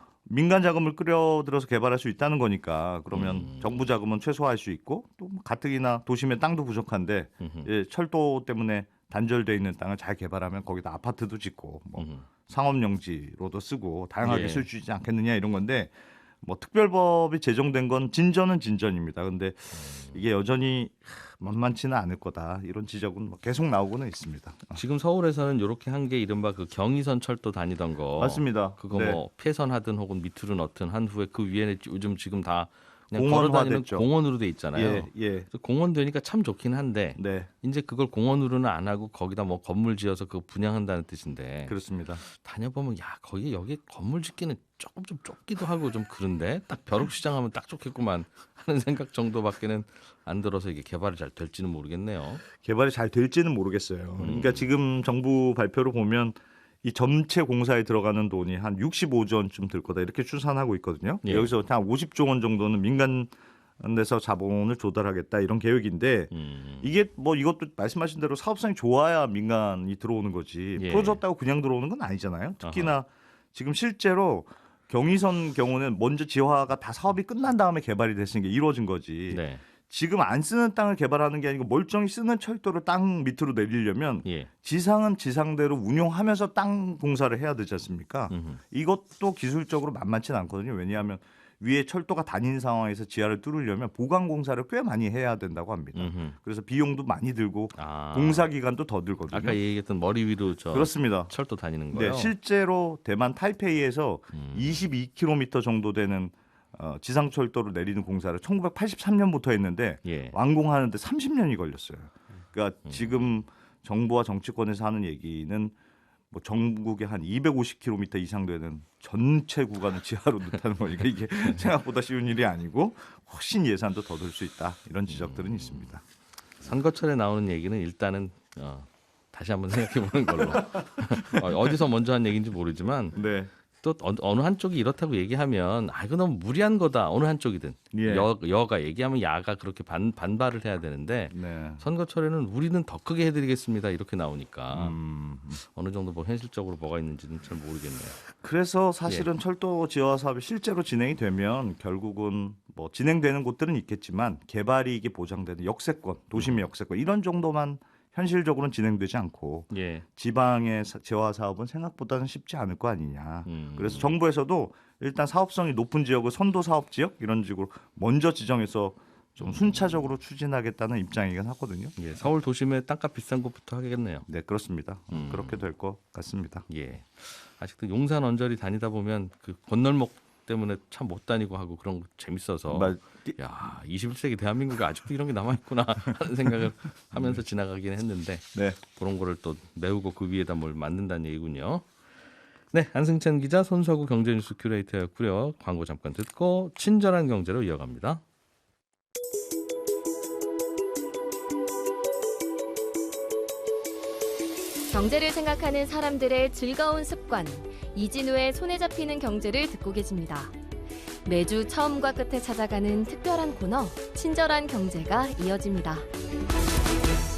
민간 자금을 끌어들여서 개발할 수 있다는 거니까 그러면 음. 정부 자금은 최소화할 수 있고 또뭐 가뜩이나 도심에 땅도 부족한데 음흠. 예, 철도 때문에 단절돼 있는 땅을 잘 개발하면 거기다 아파트도 짓고 뭐 음흠. 상업용지로도 쓰고 다양하게 예. 쓸수 있지 않겠느냐 이런 건데 뭐 특별법이 제정된 건 진전은 진전입니다. 근데 음. 이게 여전히 만만치는 않을 거다 이런 지적은 뭐 계속 나오고는 있습니다. 어, 지금 서울에서는 이렇게 한 게 이른바 그 경의선 철도 다니던 거 맞습니다. 그거 네. 뭐 폐선하든 혹은 밑으로 넣든 한 후에 그 위에는 요즘 지금 다 그냥 공원화 걸어다니는 됐죠. 공원으로 돼 있잖아요. 예, 예, 공원 되니까 참 좋긴 한데 네, 이제 그걸 공원으로는 안 하고 거기다 뭐 건물 지어서 그거 분양한다는 뜻인데 그렇습니다. 다녀보면 야 거기 여기 건물 짓기는 조금 좀 좁기도 하고 좀 그런데 딱 벼룩시장 하면 딱 좋겠구만 하는 생각 정도밖에는 안 들어서 이게 개발이 잘 될지는 모르겠네요. 개발이 잘 될지는 모르겠어요. 음. 그러니까 지금 정부 발표를 보면 이 전체 공사에 들어가는 돈이 한 65조 원쯤 들 거다 이렇게 추산하고 있거든요. 예. 여기서 한 50조 원 정도는 민간에서 자본을 조달하겠다 이런 계획인데 음. 이게 뭐 이것도 말씀하신 대로 사업성이 좋아야 민간이 들어오는 거지 예. 풀어줬다고 그냥 들어오는 건 아니잖아요. 특히나 지금 실제로 경의선 경우는 먼저 지화가 다 사업이 끝난 다음에 개발이 됐으니까 이루어진 거지. 네. 지금 안 쓰는 땅을 개발하는 게 아니고 멀쩡히 쓰는 철도를 땅 밑으로 내리려면 예. 지상은 지상대로 운용하면서 땅 공사를 해야 되지 않습니까? 음흠. 이것도 기술적으로 만만치는 않거든요. 왜냐하면 위에 철도가 다닌 상황에서 지하를 뚫으려면 보강 공사를 꽤 많이 해야 된다고 합니다. 음흠. 그래서 비용도 많이 들고 아. 공사 기간도 더 들거든요. 아까 얘기했던 머리 위로 저 그렇습니다. 철도 다니는 거요. 네, 실제로 대만 타이페이에서 음. 22km 정도 되는 어, 지상 철도를 내리는 공사를 1983년부터 했는데 예. 완공하는데 30년이 걸렸어요. 그러니까 음. 지금 정부와 정치권에서 하는 얘기는 뭐 전국에 한 250km 이상 되는 전체 구간을 지하로 넣다는 거니까 이게 생각보다 쉬운 일이 아니고 훨씬 예산도 더 들 수 있다 이런 지적들은 음. 있습니다. 선거철에 나오는 얘기는 일단은 어, 다시 한번 생각해 보는 걸로. 어, 어디서 먼저 한 얘기인지 모르지만 네, 또 어, 어느 한쪽이 이렇다고 얘기하면 아 이거 너무 무리한 거다. 어느 한쪽이든 예. 여, 여가 얘기하면 야가 그렇게 반, 반발을 해야 되는데 네. 선거철에는 우리는 더 크게 해드리겠습니다. 이렇게 나오니까 음, 어느 정도 뭐 현실적으로 뭐가 있는지는 잘 모르겠네요. 그래서 예. 사실은 철도 지하 사업이 실제로 진행이 되면 결국은 뭐 진행되는 곳들은 있겠지만 개발 이익이 보장되는 역세권, 도심의 음. 역세권 이런 정도만 현실적으로는 진행되지 않고 예. 지방의 사- 재화 사업은 생각보다는 쉽지 않을 거 아니냐. 음. 그래서 정부에서도 일단 사업성이 높은 지역을 선도 사업 지역 이런 식으로 먼저 지정해서 좀 순차적으로 추진하겠다는 입장이긴 하거든요. 예, 서울 도심에 땅값 비싼 곳부터 하겠네요. 네, 그렇습니다. 음. 그렇게 될 것 같습니다. 예. 아직도 용산 언저리 다니다 보면 그 건널목 때문에 참 못 다니고 하고 그런 거 재밌어서 막야 21세기 대한민국에 아직도 이런 게 남아 있구나 하는 생각을 하면서 지나가긴 했는데 네. 그런 거를 또 메우고 그 위에다 뭘 만든다는 얘기군요. 네, 안승찬 기자, 손서구 경제뉴스 큐레이터였고요. 광고 잠깐 듣고 친절한 경제로 이어갑니다. 경제를 생각하는 사람들의 즐거운 습관, 이진우의 손에 잡히는 경제를 듣고 계십니다. 매주 처음과 끝에 찾아가는 특별한 코너, 친절한 경제가 이어집니다.